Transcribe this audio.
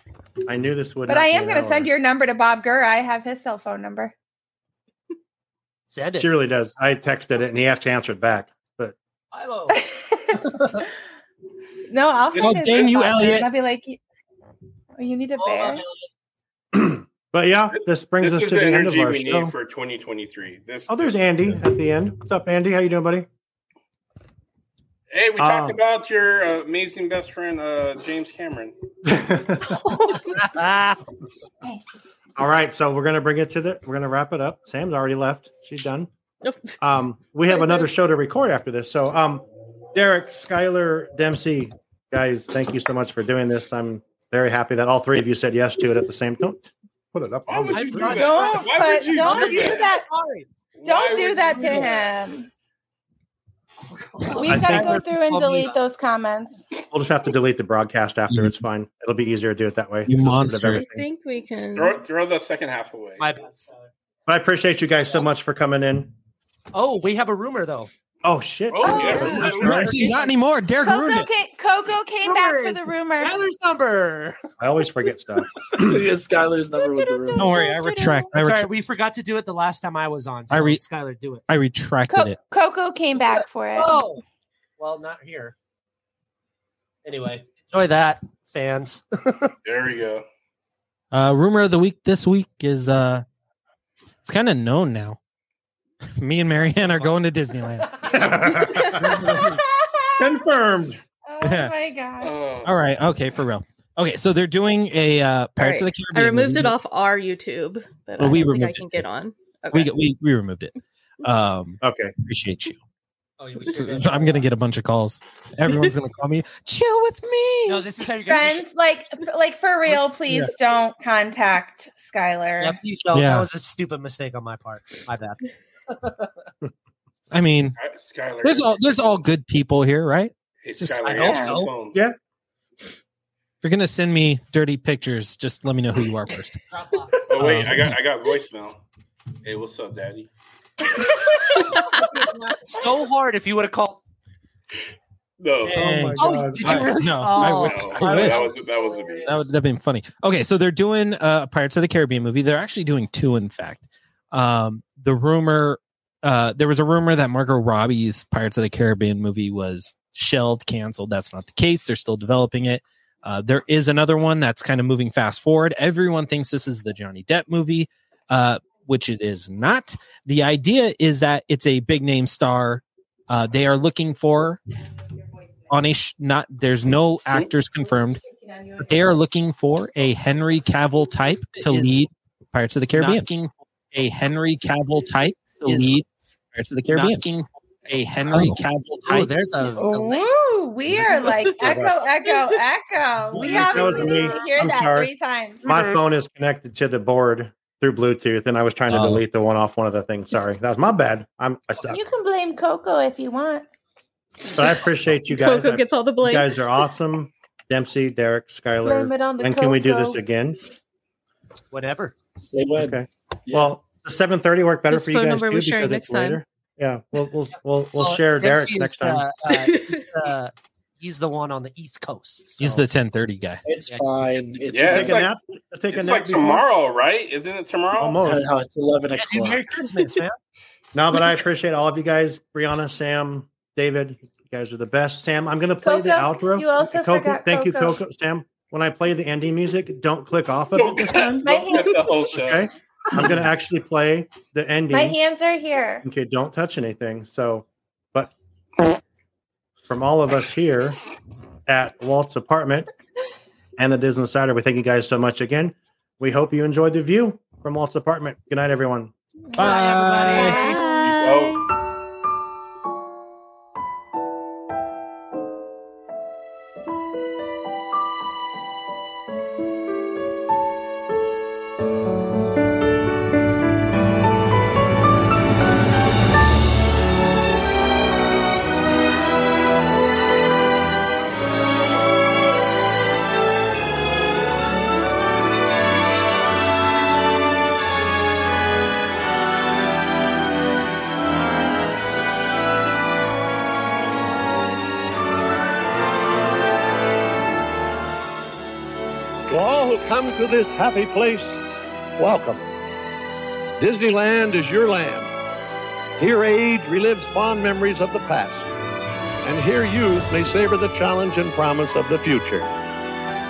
I knew this would. but not I be am in going to order. send your number to Bob Gurr. I have his cell phone number. Send it. She really does. I texted it, and he actually answered back. But Hello. No, I'll send Well, his dang you, cell phone, Elliot. and I'll be like, you, oh, you need a bear. but yeah, this brings this us is to the the end of energy our we show. need for 2023. This Oh, there's Andy at the end. What's up, Andy? How you doing, buddy? Hey, we talked Um, about your uh, amazing best friend, uh, James Cameron. All right, so we're gonna bring it to the. We're gonna wrap it up. Sam's already left. She's done. Um, we have another show to record after this. So, um, Derek, Skylar, Dempsey, guys, thank you so much for doing this. I'm very happy that all three of you said yes to it at the same. Don't put it up. Why would you do that? Don't, Why but would you don't do do that? that. Sorry. Why Don't would do you that to him. I We've got to think go we're- through and delete those comments. We'll just have to delete the broadcast after. It's fine. It'll be easier to do it that way. Mm-hmm. You Just get rid of monster. everything. I think we can. Mm-hmm. Throw, throw the second half away. My bad. But I appreciate you guys so much for coming in. Oh, we have a rumor though. Oh shit! Oh, yeah. That's yeah. right. Actually, not anymore. Derek ruined Coco it. came, Coco came back for the Rumors. rumor. Tyler's number. I always forget stuff. Yes, Skylar's number was the room. Don't worry, I retract. I, Sorry, retra- we forgot to do it the last time I was on. So I re- Skylar, do it. I retracted Co- it. Coco came back for it. Oh, well, not here. Anyway, enjoy that, fans. There we go. Uh, rumor of the week this week is uh, it's kind of known now. Me and Marianne are going to Disneyland. Confirmed. Oh Yeah. my gosh. Oh. All right. Okay, for real. Okay, so they're doing a uh, Pirates of All right. the I Caribbean. removed movie. it off our YouTube, but Well, I we don't think I removed it. can get on. Okay. We, we we removed it. Um, Okay. appreciate you. Oh, So I'm gonna get a bunch of calls. Everyone's gonna call me. Chill with me. No, this is how you're gonna. Friends, like, like for real, please don't contact Skylar. Yeah, please don't. Yeah. That was a stupid mistake on my part. My bad. I mean, Skylar. there's all there's all good people here, right? Hey, Just- Skylar, answer I hope the so. phone. Yeah. If you're gonna send me dirty pictures, just let me know who you are first. Oh wait, I got Um, I got voicemail. Hey, what's up, Daddy? so hard if you would have called. No. Hey. Oh, did you really? No, Oh. I wish. I wish. That was that was a That would have been funny. Okay, so they're doing uh, Pirates of the Caribbean movie. They're actually doing two, in fact. Um, the rumor, uh, there was a rumor that Margot Robbie's Pirates of the Caribbean movie was shelved, canceled. That's not the case. They're still developing it. Uh, there is another one that's kind of moving fast forward. Everyone thinks this is the Johnny Depp movie, uh, which it is not. The idea is that it's a big name star. Uh, they are looking for on a sh- not. There's no actors confirmed. But they are looking for a Henry Cavill type to lead Pirates of the Caribbean. Looking for a Henry Cavill type to lead Pirates of the Caribbean. Looking for a Henry Oh. Cavill Oh, type. there's a Ooh, we are like echo, echo, echo. We That was obviously need me. to hear I'm that sorry. three times. My phone is connected to the board through Bluetooth, and I was trying to Oh. delete the one off one of the things. Sorry, that was my bad. I'm I suck. You can blame Coco if you want. But I appreciate you guys. Coco gets all the blame. You guys are awesome. Dempsey, Derek, Skylar. Blame it on the and can we do Coco. this again? Whatever. Say when. Okay. Well, the seven thirty work better Whose for you phone guys number too we sharing because next it's later. time? Yeah, we'll we'll we'll, we'll Well, share Dempsey Derek's is next the- time. uh, he's, the, he's the one on the East Coast. He's the 1030 guy. It's fine. It's Yeah, it's it's like- like, Take a it's nap like before- tomorrow, right? Isn't it tomorrow? Almost. No, it's eleven Yeah, dude, o'clock. Merry Christmas, man. No, but I appreciate all of you guys. Brianna, Sam, David, you guys are the best. Sam, I'm gonna play the Coco, outro. you also forgot thank you, Coco. Coco. Sam, when I play the ending music, don't click off of it this time. My, hand, That's the whole show. Okay. I'm gonna actually play the ending. my hands are here. Okay, don't touch anything. So, but from all of us here at Walt's apartment and the Disney Insider, we thank you guys so much again. We hope you enjoyed the view from Walt's apartment. Good night, everyone. Bye. To all who come to this happy place, welcome. Disneyland is your land. Here, age relives fond memories of the past, and here, youth may savor the challenge and promise of the future.